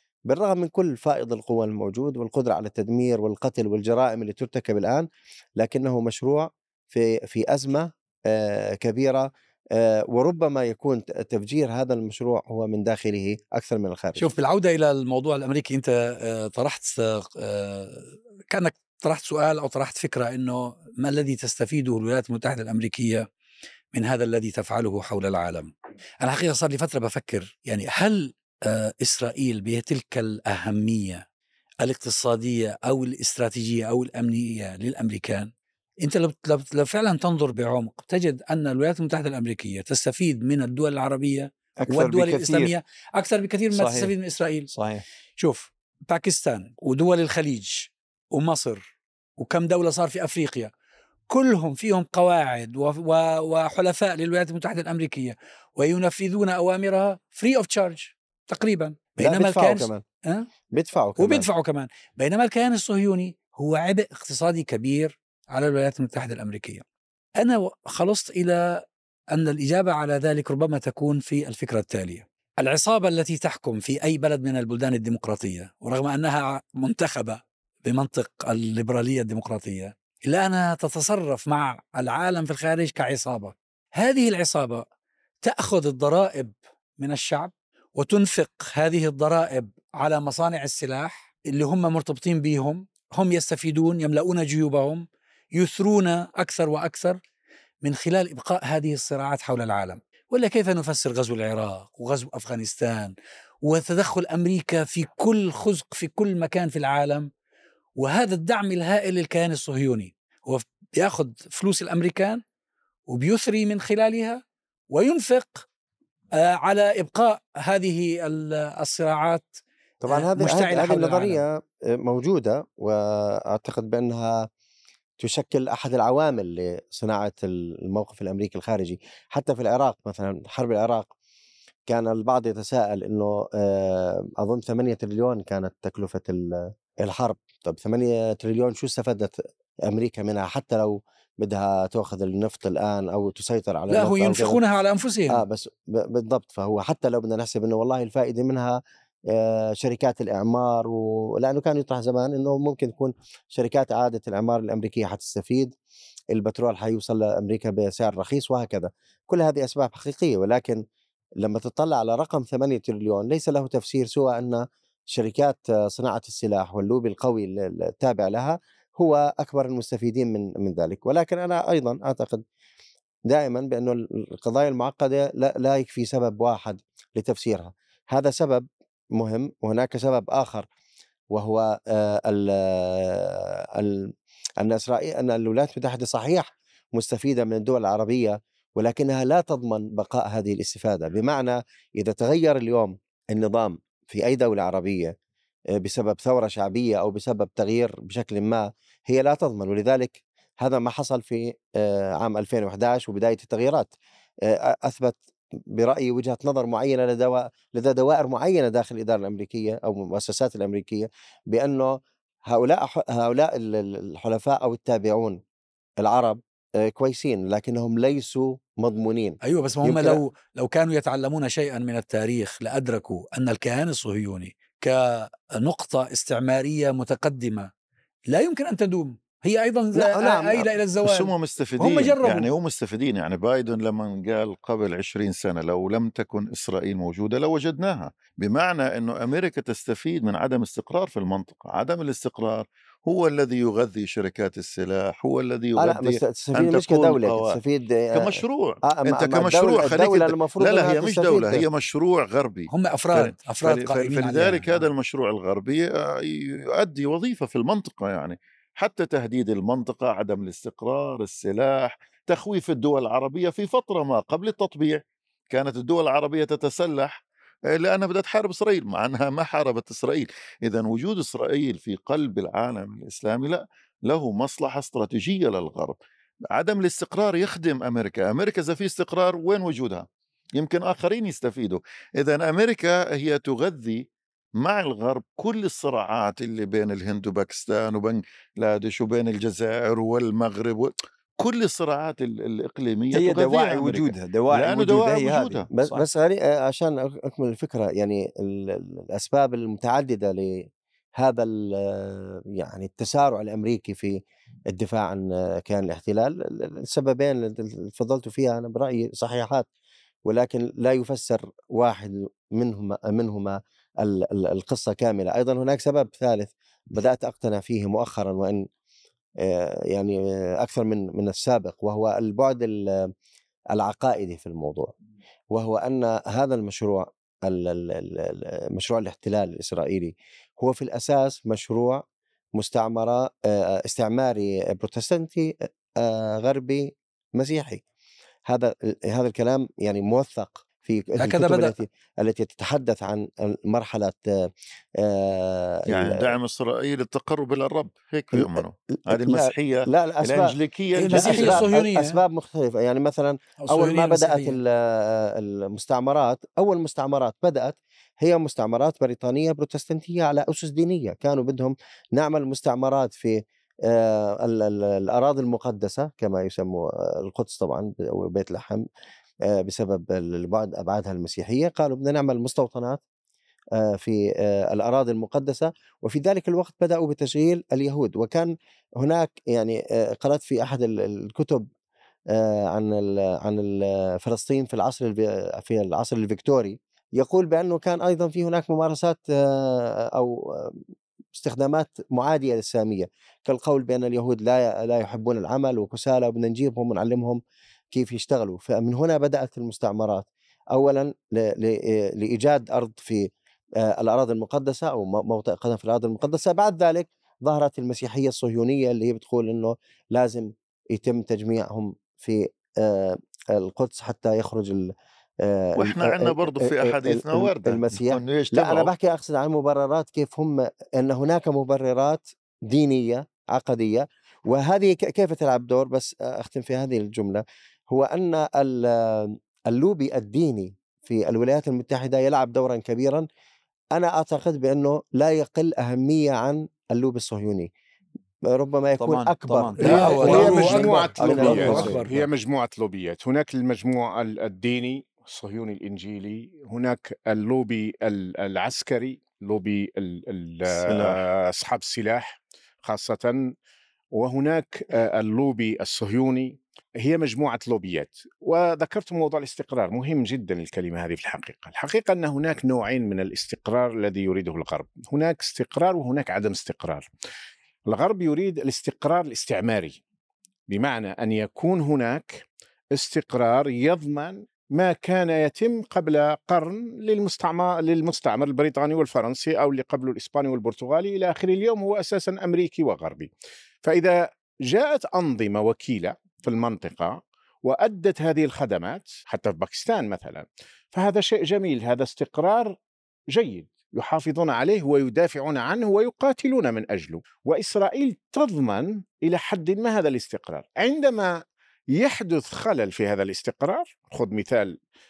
بالرغم من كل فائض القوى الموجود والقدرة على التدمير والقتل والجرائم اللي ترتكب الآن لكنه مشروع في في أزمة آه، كبيرة آه، وربما يكون تفجير هذا المشروع هو من داخله أكثر من الخارج. شوف بالعودة إلى الموضوع الأمريكي أنت آه، طرحت آه، كأنك طرحت سؤال أو طرحت فكرة إنه ما الذي تستفيده الولايات المتحدة الأمريكية من هذا الذي تفعله حول العالم؟ أنا حقيقة صار لي فترة بفكر يعني هل آه، إسرائيل بتلك الأهمية الاقتصادية أو الاستراتيجية أو الأمنية للأمريكان؟ أنت لو لو- فعلا تنظر بعمق تجد أن الولايات المتحدة الأمريكية تستفيد من الدول العربية أكثر والدول بكثير. الإسلامية أكثر بكثير مما. تستفيد من إسرائيل صحيح شوف باكستان ودول الخليج ومصر وكم دولة صار في أفريقيا كلهم فيهم قواعد وحلفاء للولايات المتحدة الأمريكية وينفذون أوامرها فري اوف تشارج تقريبا بينما الكيان كمان أه؟ بيدفعوا كمان وبيدفعوا كمان بينما الكيان الصهيوني هو عبء اقتصادي كبير على الولايات المتحدة الأمريكية. أنا خلصت إلى أن الإجابة على ذلك ربما تكون في الفكرة التالية. العصابة التي تحكم في أي بلد من البلدان الديمقراطية ورغم أنها منتخبة بمنطق الليبرالية الديمقراطية إلا أنها تتصرف مع العالم في الخارج كعصابة. هذه العصابة تأخذ الضرائب من الشعب وتنفق هذه الضرائب على مصانع السلاح اللي هم مرتبطين بهم هم يستفيدون يملؤون جيوبهم. يثرون أكثر وأكثر من خلال إبقاء هذه الصراعات حول العالم. ولا كيف نفسر غزو العراق وغزو أفغانستان وتدخل أمريكا في كل خزق في كل مكان في العالم؟ وهذا الدعم الهائل للكيان الصهيوني. هو بياخذ فلوس الأمريكان وبيثري من خلالها وينفق آه، على إبقاء هذه ال- الصراعات طبعا آه، هذه مشتعلة هذه هذه. النظرية موجودة وأعتقد بأنها تشكل أحد العوامل لصناعة الموقف الأمريكي الخارجي. حتى في العراق مثلا حرب العراق كان البعض يتساءل إنه آه، أظن 8 تريليون كانت تكلفة ال- الحرب. طب 8 تريليون شو استفادت أمريكا منها؟ حتى لو بدها تأخذ النفط الآن أو تسيطر على لا هو. ينفقونها على أنفسهم. آه بس بالضبط. فهو حتى لو بدنا نحسب إنه والله الفائدة منها شركات الإعمار ولأنه كان يطرح زمان إنه ممكن تكون شركات اعاده الإعمار الأمريكية حتستفيد البترول حيوصل لأمريكا بسعر رخيص وهكذا. كل هذه أسباب حقيقية ولكن لما تطلع على رقم 8 تريليون ليس له تفسير سوى أن شركات آه، صناعة السلاح واللوبي القوي ال- ال- التابع لها هو أكبر المستفيدين من من ذلك. ولكن أنا أيضا أعتقد دائما بأنه القضايا المعقدة لا يكفي سبب واحد لتفسيرها. هذا سبب مهم وهناك سبب آخر وهو آه، ال ال أن إسرائيل أن الولايات المتحدة صحيح مستفيدة من الدول العربية ولكنها لا تضمن بقاء هذه الاستفادة. بمعنى إذا تغير اليوم النظام في أي دولة عربية آه، بسبب ثورة شعبية أو بسبب تغيير بشكل ما هي لا تضمن. ولذلك هذا ما حصل في آه، عام 2011 وبداية التغييرات. أثبت برأيي وجهة نظر معينة لدى لدى دوائر معينة داخل الإدارة الأمريكية أو المؤسسات الأمريكية بأنه هؤلاء هؤلاء ال- ال- الحلفاء أو التابعون العرب آه، كويسين لكنهم ليسوا مضمونين. أيوه بس هم لو لو كانوا يتعلمون شيئا من التاريخ لأدركوا أن الكيان الصهيوني كنقطة استعمارية متقدمة لا يمكن أن تدوم. هي أيضا لا، نعم. ايله إلى بس الزوال هم مستفيدين هم جربوا. يعني هم مستفيدين يعني بايدن لما قال قبل 20 سنة لو لم تكن إسرائيل موجودة لوجدناها بمعنى أنه أمريكا تستفيد من عدم استقرار في المنطقة عدم الاستقرار هو الذي يغذي شركات السلاح هو الذي آه لا بس يغذي تستفيد مش قوات. تستفيد آه، كمشروع آه، مع كمشروع خليك لا لا هي مش. دولة هي مشروع غربي هم افراد أفراد قائمين فلذلك. هذا المشروع الغربي آه، يؤدي وظيفة في المنطقة يعني حتى تهديد المنطقة عدم الاستقرار السلاح تخويف الدول العربية في فترة ما قبل التطبيع. كانت الدول العربية تتسلح آه، لأنها بدها تحارب إسرائيل مع أنها ما حاربت إسرائيل. إذا وجود إسرائيل في قلب العالم الإسلامي لا له مصلحة استراتيجية للغرب. عدم الاستقرار يخدم أمريكا. أمريكا إذا في استقرار وين وجودها؟ يمكن آخرين يستفيدوا. إذا أمريكا هي تغذي مع الغرب كل الصراعات اللي بين الهند وباكستان وبنغلاديش وبين الجزائر والمغرب و... كل الصراعات ال- الإقليمية هي دواعي أمريكا. وجودها دواعي لأنه وجودها دواعي هي وجودها. هذه بس صح. بس آه، عشان أكمل الفكرة يعني ال- ال- الأسباب المتعددة لهذا ال- يعني التسارع الأمريكي في الدفاع عن آه، كيان الاحتلال ال- ال- السببين اللي تفضلتوا فيها أنا برأيي صحيحات ولكن لا يفسر واحد منهما منهما القصة كاملة. أيضا هناك سبب ثالث بدأت أقتنع فيه مؤخرا وإن آه، يعني آه، أكثر من من السابق وهو البعد ال- العقائدي في الموضوع وهو أن هذا المشروع ال- ال- ال- ال- مشروع الاحتلال الإسرائيلي هو في الأساس مشروع مستعمرة آه، استعماري بروتستانتي غربي مسيحي. هذا هذا الكلام يعني موثق في هكذا الكتب بدأ. التي التي تتحدث عن مرحلة آه، آه، يعني دعم إسرائيل التقرب إلى الرب هيك بيؤمنوا هذه المسيحية لا الأنجليكية لا، المسيحية الجديدة. أسباب, الصهيونية. أسباب مختلفة يعني مثلا أول الصهيونية ما المسيحية. ال- المستعمرات أول مستعمرات بدأت هي مستعمرات بريطانية بروتستانتية على أسس دينية كانوا بدهم نعمل مستعمرات في آه، ال- ال- الأراضي المقدسة كما يسموا القدس طبعا وبيت لحم بسبب البعد أبعادها المسيحية قالوا بدنا نعمل مستوطنات آه، في آه، الأراضي المقدسة وفي ذلك الوقت بدأوا بتشغيل اليهود وكان هناك يعني آه، قرأت في أحد ال- الكتب آه، عن عن فلسطين في العصر في العصر الفيكتوري يقول بأنه كان أيضا في هناك ممارسات آه، أو آه، استخدامات معادية للساميه كالقول بأن اليهود لا لا يحبون العمل وكسالى وبدنا نجيبهم ونعلمهم كيف يشتغلوا. فمن هنا بدأت المستعمرات. اولا ل- ل- لإيجاد أرض في الأراضي المقدسة أو م- موطئ قدم في الأراضي المقدسة. بعد ذلك ظهرت المسيحية الصهيونية اللي هي بتقول إنه لازم يتم تجميعهم في القدس حتى يخرج ال- وإحنا عندنا برضه في احاديثنا ورده المسيح. لا أنا. بحكي أقصد عن مبررات كيف هم إن هناك مبررات دينية عقدية. وهذه كيف تلعب دور؟ بس أختم في هذه الجملة. هو أن ال- اللوبي الديني في الولايات المتحدة يلعب دورا كبيرا أنا أعتقد بأنه لا يقل أهمية عن اللوبي الصهيوني ربما يكون طبعاً، أكبر طبعاً. لا، هي. من لوبيات. هي مجموعة لوبيات هناك المجموع ال- الديني الصهيوني الإنجيلي هناك اللوبي ال- العسكري لوبي ال- ال- السلاح. أصحاب السلاح خاصة وهناك آه، اللوبي الصهيوني هي مجموعة لوبيات وذكرت موضوع الاستقرار. مهم جدا الكلمة هذه في الحقيقة. الحقيقة أن هناك نوعين من الاستقرار الذي يريده الغرب. هناك استقرار وهناك عدم استقرار. الغرب يريد الاستقرار الاستعماري بمعنى أن يكون هناك استقرار يضمن ما كان يتم قبل قرن للمستعمر للمستعمر البريطاني والفرنسي أو اللي قبله الإسباني والبرتغالي إلى آخر اليوم هو أساسا أمريكي وغربي. فإذا جاءت أنظمة وكيلة في المنطقة وأدت هذه الخدمات حتى في باكستان مثلا فهذا شيء جميل هذا استقرار جيد يحافظون عليه ويدافعون عنه ويقاتلون من أجله. وإسرائيل تضمن إلى حد ما هذا الاستقرار. عندما يحدث خلل في هذا الاستقرار خذ مثال